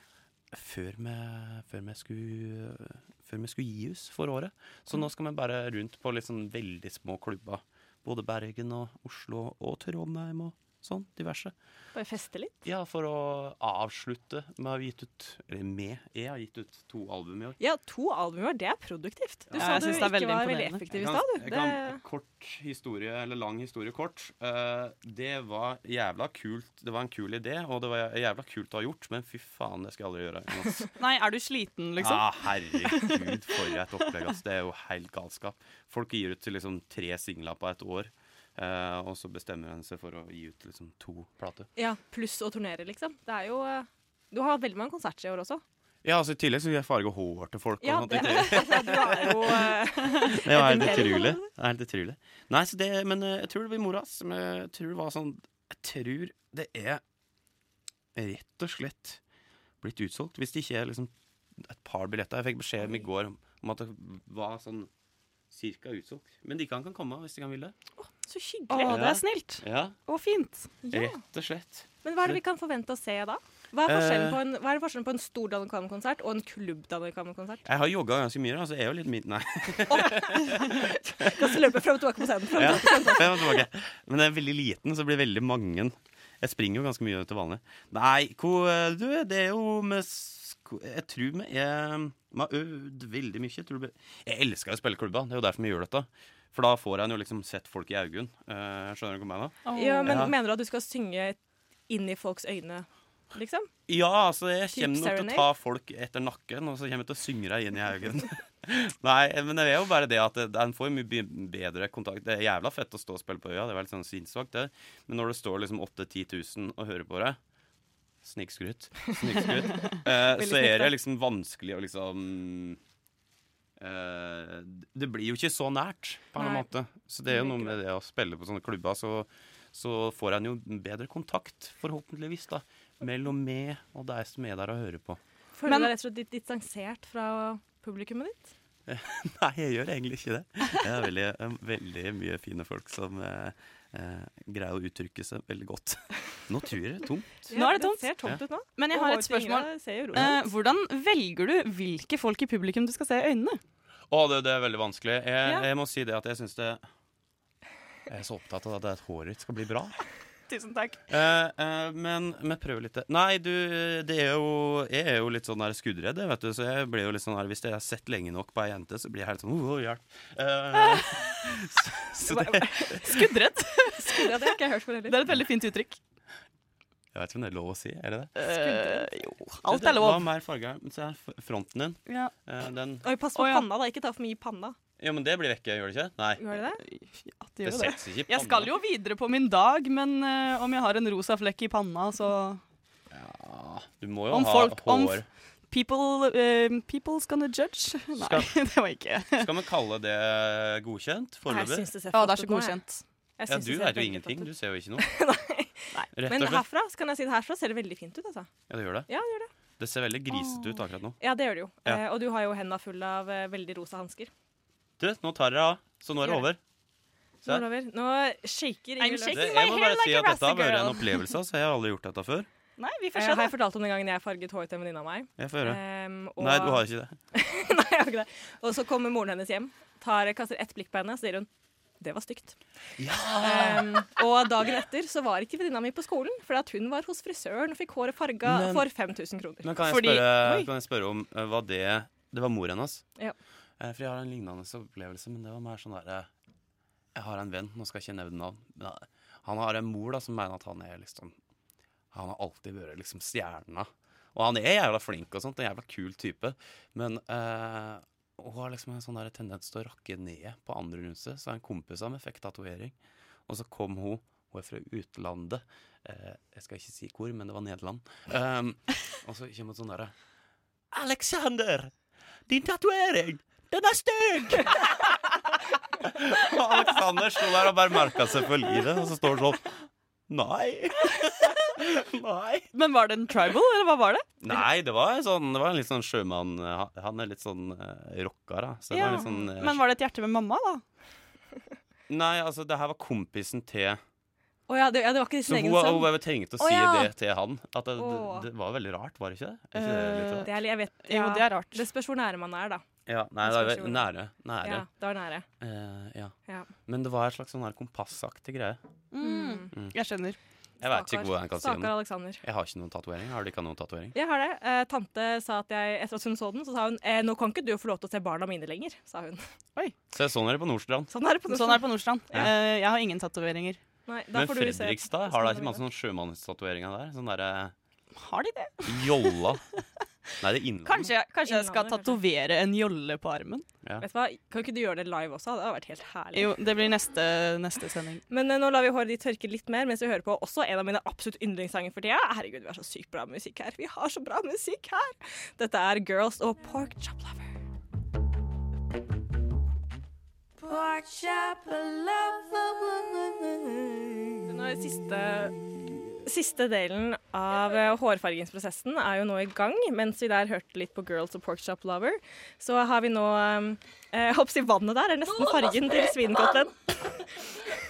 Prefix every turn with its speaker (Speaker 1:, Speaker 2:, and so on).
Speaker 1: før, vi, før, vi skulle, før vi skulle gi oss for året. Så nå skal vi bare rundt på litt sånn veldig små klubber. Både Bergen og Oslo og Trondheim og sånn diverse.
Speaker 2: Bare feste litt.
Speaker 1: Ja, for å avslutte med å ha gitt ut Eller med, jeg har gitt ut to album i år.
Speaker 2: Ja, to albumer, det er produktivt. Du
Speaker 3: Ja,
Speaker 2: sa
Speaker 3: jeg
Speaker 2: du
Speaker 3: synes
Speaker 2: ikke
Speaker 3: det er
Speaker 2: var
Speaker 3: veldig
Speaker 2: veldig
Speaker 3: imponerende.
Speaker 2: effektiv i
Speaker 1: kan-
Speaker 2: stad, du.
Speaker 1: jeg
Speaker 2: Det,
Speaker 1: kan, kort historie, eller lang historie kort. Eh, det var jævla kult. Det var en kul idé, og det var jævla kult å ha gjort, men fy faen, det skal jeg aldri gjøre. igjen, ass.
Speaker 3: Nei, er du sliten, liksom?
Speaker 1: Ja, herregud, for et opplegg. Ass. Det er jo helt galskap. Folk gir ut liksom tre singler på et år, eh, og så bestemmer en seg for å gi ut liksom to plater.
Speaker 2: ja, pluss å turnere, liksom. Det er jo eh, Du har hatt veldig mange konserter i år også.
Speaker 1: Ja, altså I tillegg så vil jeg farge hår til folk. og
Speaker 2: Ja,
Speaker 1: sånt.
Speaker 2: det,
Speaker 1: Det-
Speaker 2: altså, du er jo eh,
Speaker 1: Det er helt
Speaker 2: Etter mer.
Speaker 1: utrolig. Det er helt utrolig. Nei, så det, men eh, jeg tror det blir moro, ass. Men jeg tror det var sånn Jeg tror det er rett og slett blitt utsolgt. Hvis det ikke er liksom et par billetter. Jeg fikk beskjed om i går om- om at det var sånn cirka utsolgt. Men de kan, kan komme hvis de kan vil det.
Speaker 2: så
Speaker 3: Å,
Speaker 2: hyggelig.
Speaker 3: det er snilt.
Speaker 1: Ja,
Speaker 3: Og fint.
Speaker 1: rett og slett.
Speaker 2: Men hva er det vi kan forvente å se da? Hva er forskjellen på
Speaker 1: Eh.
Speaker 2: en, hva er forskjellen på en stor Daniel Kvammen-konsert og en klubb Daniel Kvammen-konsert?
Speaker 1: Jeg har jogga ganske mye, da, så jeg er jo litt min... Nei.
Speaker 2: Kan så løpe frem og tilbake på scenen. Frem.
Speaker 1: Ja, fem og tilbake. Men jeg er veldig liten, så det blir veldig mange. Jeg springer jo ganske mye til vanlig. Nei, ko, du, det er jo med sko, Jeg tror vi er Vi har øvd veldig mye. Jeg, tror det blir- jeg elsker jo å spille i klubba. Det er jo derfor vi gjør dette. For da får en jo liksom sett folk i øynene. Eh, skjønner du hva jeg mener?
Speaker 2: Ja. men
Speaker 1: Ja.
Speaker 2: Mener du at du skal synge inn i folks øyne, liksom?
Speaker 1: Ja, altså, jeg
Speaker 2: Typ
Speaker 1: kommer nok til å
Speaker 2: serenade?
Speaker 1: ta folk etter nakken, og så kommer jeg til å synge deg inn i øynene. Nei, men det er jo bare det at det- en får jo mye be- bedre kontakt. Det er jævla fett å stå og spille på øya, det er veldig sånn sinnssvakt, det. Men når det står liksom 8-10 000 og hører på deg Snikskryt. Snikskryt. Eh, så er det liksom vanskelig å liksom eh, Det blir jo ikke så nært, på en
Speaker 2: Nei.
Speaker 1: måte. Så det er jo
Speaker 2: Det
Speaker 1: noe
Speaker 2: blir ikke
Speaker 1: med det å spille på sånne klubber, så, så får en jo bedre kontakt, forhåpentligvis, da. Mellom meg og deg som er der og hører på.
Speaker 2: Føler
Speaker 3: Men-
Speaker 2: du deg rett og slett litt distansert fra publikummet ditt?
Speaker 1: Nei, jeg gjør egentlig ikke det. Det er veldig, eh, veldig mye fine folk som eh, eh, greier å uttrykke seg veldig godt. Nå tror jeg det er tomt.
Speaker 3: Nå er det tomt.
Speaker 2: ser tomt ut nå.
Speaker 3: Men jeg har et spørsmål. Eh, hvordan velger du hvilke folk i publikum du skal se i øynene?
Speaker 1: Å, det, det er veldig vanskelig. Jeg,
Speaker 3: Ja.
Speaker 1: jeg må si det at jeg syns det Jeg er så opptatt av at det håret ditt skal bli bra.
Speaker 3: Tusen takk.
Speaker 1: Eh, eh, men vi prøver litt det. Nei, du, det er jo Jeg er jo litt sånn der skuddredd, jeg, vet du. Så jeg blir jo litt sånn der Hvis jeg har sett lenge nok på ei jente, så blir jeg helt sånn Åh, hjelp. Eh, så, så det
Speaker 3: Skuddredd.
Speaker 2: det hadde jeg ikke hørt for
Speaker 3: Det er et veldig fint uttrykk.
Speaker 1: Jeg vet ikke om det er lov å si, er det det?
Speaker 3: Eh, jo, alt er
Speaker 1: Hva
Speaker 3: lov.
Speaker 1: mer farge? Se her, f- fronten din.
Speaker 3: Ja.
Speaker 1: Eh, den
Speaker 2: Oi, pass på
Speaker 3: Å, ja.
Speaker 2: panna, da. Ikke ta for mye i panna.
Speaker 1: Ja, men det blir vekke, gjør det ikke? Nei.
Speaker 2: Gjør det det?
Speaker 3: Ja, det
Speaker 1: Det
Speaker 3: gjør jo det.
Speaker 1: sexy ikke i
Speaker 3: Jeg
Speaker 1: panna.
Speaker 3: skal jo videre på min dag, men eh, om jeg har en rosa flekk i panna, så
Speaker 1: Ja, Du må jo
Speaker 3: Om
Speaker 1: ha
Speaker 3: folk- om
Speaker 1: hår.
Speaker 3: People, eh, People's gonna judge. Nei, det var ikke
Speaker 1: Skal vi kalle det godkjent foreløpig?
Speaker 2: det ser
Speaker 3: Ja, det er så godkjent.
Speaker 1: Ja, du vet jo ingenting. Du ser jo ikke noe. Rett
Speaker 2: Men
Speaker 1: og slett.
Speaker 2: herfra så kan jeg si det herfra ser det veldig fint ut, altså.
Speaker 1: Ja, det gjør det.
Speaker 2: Ja, det gjør det.
Speaker 1: Det ser veldig grisete ut akkurat nå.
Speaker 2: Ja, det gjør det jo.
Speaker 1: Ja.
Speaker 2: Eh, og du har jo henda fulle av eh, veldig rosa hansker.
Speaker 1: Du, nå tar dere av. Så nå er det over. Se.
Speaker 2: Nå, Oliver, nå shaker
Speaker 3: I'm
Speaker 2: Ingvild Eh, også.
Speaker 3: shaking.
Speaker 1: Det,
Speaker 3: Taking my
Speaker 1: jeg må
Speaker 3: hair
Speaker 1: bare si
Speaker 3: like a
Speaker 1: at dette har vært
Speaker 3: rassegirl.
Speaker 1: en opplevelse. Altså. Jeg har aldri gjort dette før.
Speaker 3: Nei, vi
Speaker 2: Eh,
Speaker 3: får se,
Speaker 2: har
Speaker 3: da.
Speaker 2: jeg fortalt om den gangen jeg farget håret til en venninne av meg?
Speaker 1: Jeg får høre.
Speaker 2: Ehm, og,
Speaker 1: Nei, du har ikke det.
Speaker 2: Nei, jeg har ikke det. Og så kommer moren hennes hjem, tar, kaster ett blikk på henne, så sier hun det var stygt. Ehm, og dagen etter så var ikke venninna mi på skolen, fordi at hun var hos frisøren og fikk håret farga
Speaker 1: Men-
Speaker 2: for 5000 kroner.
Speaker 1: Men kan jeg
Speaker 3: Fordi-
Speaker 1: spørre,
Speaker 3: Oi.
Speaker 1: kan jeg spørre om eh, hva det Det var mor hennes.
Speaker 2: Ja.
Speaker 1: Eh, For jeg har en lignende opplevelse, men det var mer sånn derre Jeg har en venn, nå skal jeg ikke nevne navn. Men han- han har en mor da som mener at han er liksom Han har alltid vært liksom stjerna. Og han er jævla flink og sånt, en jævla kul type. Men eh, hun har liksom en sånn der tendens til å rakke ned på andre rundt seg. Så en kompis av meg fikk tatovering, og så kom hun. Hun er fra utlandet. Eh, jeg skal ikke si hvor, men det var Nederland. Um, og så kommer det sånn derre Alexander! Din tatovering! Den er stygg! og Alexander sto der og bare merka seg for livet, og så står han sånn Nei. Nei.
Speaker 3: Men var det en tribal, eller hva var det?
Speaker 1: Nei, det var, en sånn, det var en litt sånn sjømann eh, Han er litt sånn uh, rocka, da. Så det var litt sånn, eh,
Speaker 3: Men var det et hjerte med mamma, da?
Speaker 1: Nei, altså, det her var kompisen til
Speaker 2: Å ja, det, ja, det var ikke
Speaker 1: Så
Speaker 2: sin
Speaker 1: hun,
Speaker 2: egen
Speaker 1: hun,
Speaker 2: sønn.
Speaker 1: hun trengte å
Speaker 3: Å,
Speaker 1: si
Speaker 3: ja.
Speaker 1: det til han. At det, det,
Speaker 2: Å.
Speaker 1: det var veldig rart, var det ikke det? Er ikke det litt
Speaker 3: Eh,
Speaker 1: rart?
Speaker 2: Det er, jeg vet,
Speaker 3: Jo,
Speaker 2: ja.
Speaker 3: det er rart.
Speaker 2: Det spørs hvor nære man er, da.
Speaker 1: Ja,
Speaker 2: Jeg
Speaker 1: nei, det er
Speaker 2: skal
Speaker 1: vel-
Speaker 2: ikke
Speaker 1: nære. Nære.
Speaker 2: Ja, det var nære.
Speaker 1: Eh, ja.
Speaker 2: Ja.
Speaker 1: Men det var et slags sånn her kompassaktig greie.
Speaker 3: Mm. Jeg skjønner.
Speaker 1: Jeg vet ikke
Speaker 2: Stakkars-
Speaker 1: hvordan jeg kan si om
Speaker 2: Stakkar
Speaker 1: det.
Speaker 2: Alexander.
Speaker 1: Jeg har ikke noen tatovering. Har du ikke noen tatovering?
Speaker 2: Jeg har det. Eh, tante sa at jeg, etter at hun så den, så sa hun eh, nå kan ikke du få lov til å se barna mine lenger. sa hun.
Speaker 1: Se, sånn er det på Nordstrand.
Speaker 2: Sånn er det på
Speaker 3: Sånn er det på Nordstrand.
Speaker 1: Ja.
Speaker 3: Eh, jeg har ingen tatoveringer.
Speaker 2: Nei, da
Speaker 1: Men
Speaker 2: får du se.
Speaker 1: Fredrikstad, har da ikke masse sånn sjømannstatoveringer der? Sånn derre
Speaker 3: Har de det?
Speaker 1: jolla. Nei, det er innlandet.
Speaker 3: Kanskje, jeg- kanskje jeg skal
Speaker 2: Innlandet, kanskje.
Speaker 3: tatovere en jolle på armen?
Speaker 2: Vet du hva, Kan ikke du gjøre det live også? Det hadde vært helt herlig.
Speaker 3: Jo, det blir neste, neste sending.
Speaker 2: Men eh, nå lar vi håret ditt tørke litt mer mens vi hører på også en av mine absolutt yndlingssanger for tida. Herregud, vi har så sykt bra musikk her. Vi har så bra musikk her! Dette er Girls og Pork Chop Lover. Nå, siste, siste delen av eh, hårfargingsprosessen er jo nå i gang. Mens vi der hørte litt på Girls og Pork Chop Lover, så har vi nå eh, Jeg håper å si vannet der er nesten fargen til svinekotelen.